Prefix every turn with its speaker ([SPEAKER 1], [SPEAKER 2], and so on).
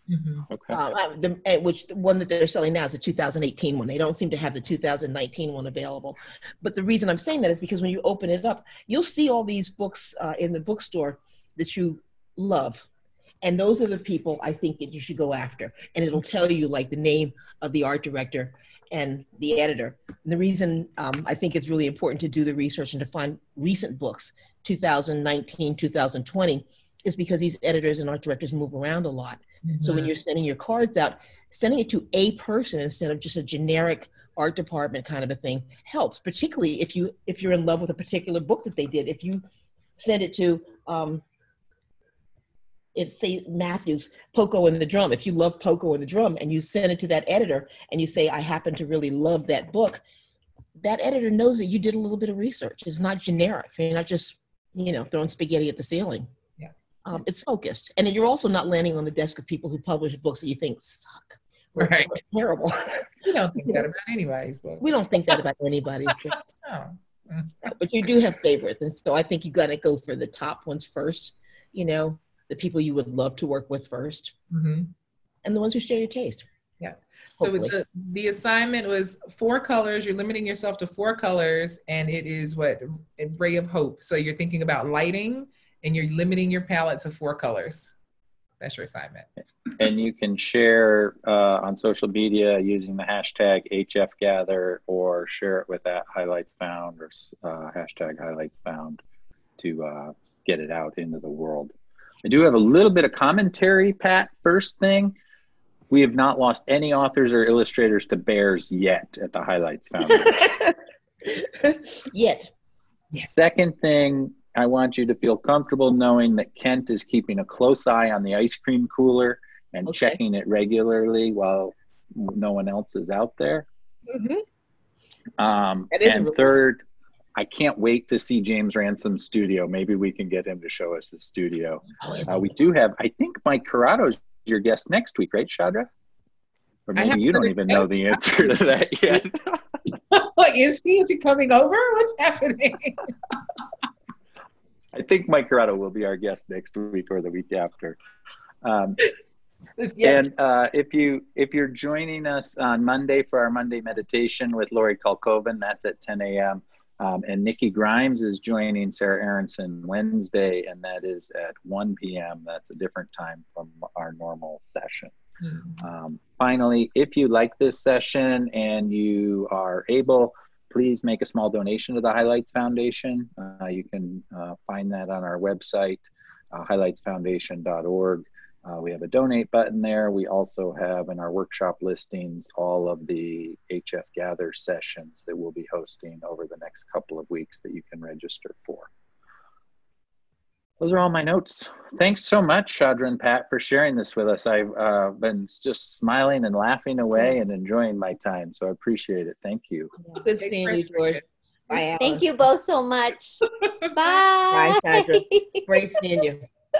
[SPEAKER 1] Mm-hmm. Okay.
[SPEAKER 2] Um, uh, the, eh, which the one that they're selling now is a 2018 one. They don't seem to have the 2019 one available. But the reason I'm saying that is because when you open it up, you'll see all these books uh, in the bookstore that you love. And those are the people I think that you should go after. And it'll tell you like the name of the art director and the editor. And the reason um, I think it's really important to do the research and to find recent books, 2019, 2020, is because these editors and art directors move around a lot. Mm-hmm. So when mm-hmm. you're sending your cards out, sending it to a person instead of just a generic art department kind of a thing helps, particularly if you if you're in love with a particular book that they did. If you send it to um, if say Matthews, Poco and the Drum, if you love Poco and the Drum and you send it to that editor and you say, I happen to really love that book, that editor knows that you did a little bit of research. It's not generic. You're not just, you know, throwing spaghetti at the ceiling. Um, it's focused. And then you're also not landing on the desk of people who publish books that you think suck.
[SPEAKER 3] Right.
[SPEAKER 2] terrible.
[SPEAKER 3] We don't think that about anybody's books.
[SPEAKER 2] we don't think that about anybody's books.
[SPEAKER 3] No.
[SPEAKER 2] but you do have favorites and so i think you got to go for the top ones first you know the people you would love to work with first
[SPEAKER 3] hmm
[SPEAKER 2] and the ones who share your taste
[SPEAKER 3] Yeah.
[SPEAKER 2] So
[SPEAKER 3] the, the assignment was four colors. You're limiting yourself to four colors, and it is what a ray of hope. So you're thinking about lighting, and you're limiting your palette to four colors. That's your assignment.
[SPEAKER 1] And you can share uh, on social media using the hashtag HFGather or share it with that highlights found or uh, hashtag highlights found to uh, get it out into the world. I do have a little bit of commentary, Pat. First thing, we have not lost any authors or illustrators to bears yet at the Highlights found.
[SPEAKER 2] yet
[SPEAKER 1] Second thing, I want you to feel comfortable knowing that Kent is keeping a close eye on the ice cream cooler and
[SPEAKER 2] Okay.
[SPEAKER 1] checking it regularly while no one else is out there.
[SPEAKER 2] Mhm.
[SPEAKER 1] Um,
[SPEAKER 2] That is a
[SPEAKER 1] and
[SPEAKER 2] relief.
[SPEAKER 1] third, I can't wait to see James Ransome's studio. Maybe we can get him to show us his studio. Uh, we do have, I think Mike Curato's your guest next week, right, Shadra? Or maybe you don't even know the answer to that yet.
[SPEAKER 3] is he? Is he coming over? What's happening?
[SPEAKER 1] I think Mike Curato will be our guest next week or the week after. Um,
[SPEAKER 2] yes.
[SPEAKER 1] And uh, if you if you're joining us on Monday for our Monday meditation with Lori Kalkoven, that's at 10 a.m. Um, and Nikki Grimes is joining Sarah Aronson Wednesday, and that is at 1 p.m. That's a different time from our normal session. Um, finally, if you like this session and you are able, please make a small donation to the Highlights Foundation. Uh, you can uh, find that on our website, uh, highlightsfoundation.org. Uh, we have a donate button there. We also have in our workshop listings all of the HF Gather sessions that we'll be hosting over the next couple of weeks that you can register for. Those are all my notes. Thanks so much, Shadra and Pat, for sharing this with us. I've uh, been just smiling and laughing away and enjoying my time, so I appreciate it. Thank you.
[SPEAKER 2] good seeing you george bye Alan.
[SPEAKER 4] Thank you both so much. Bye.
[SPEAKER 2] Bye, Sandra. great seeing you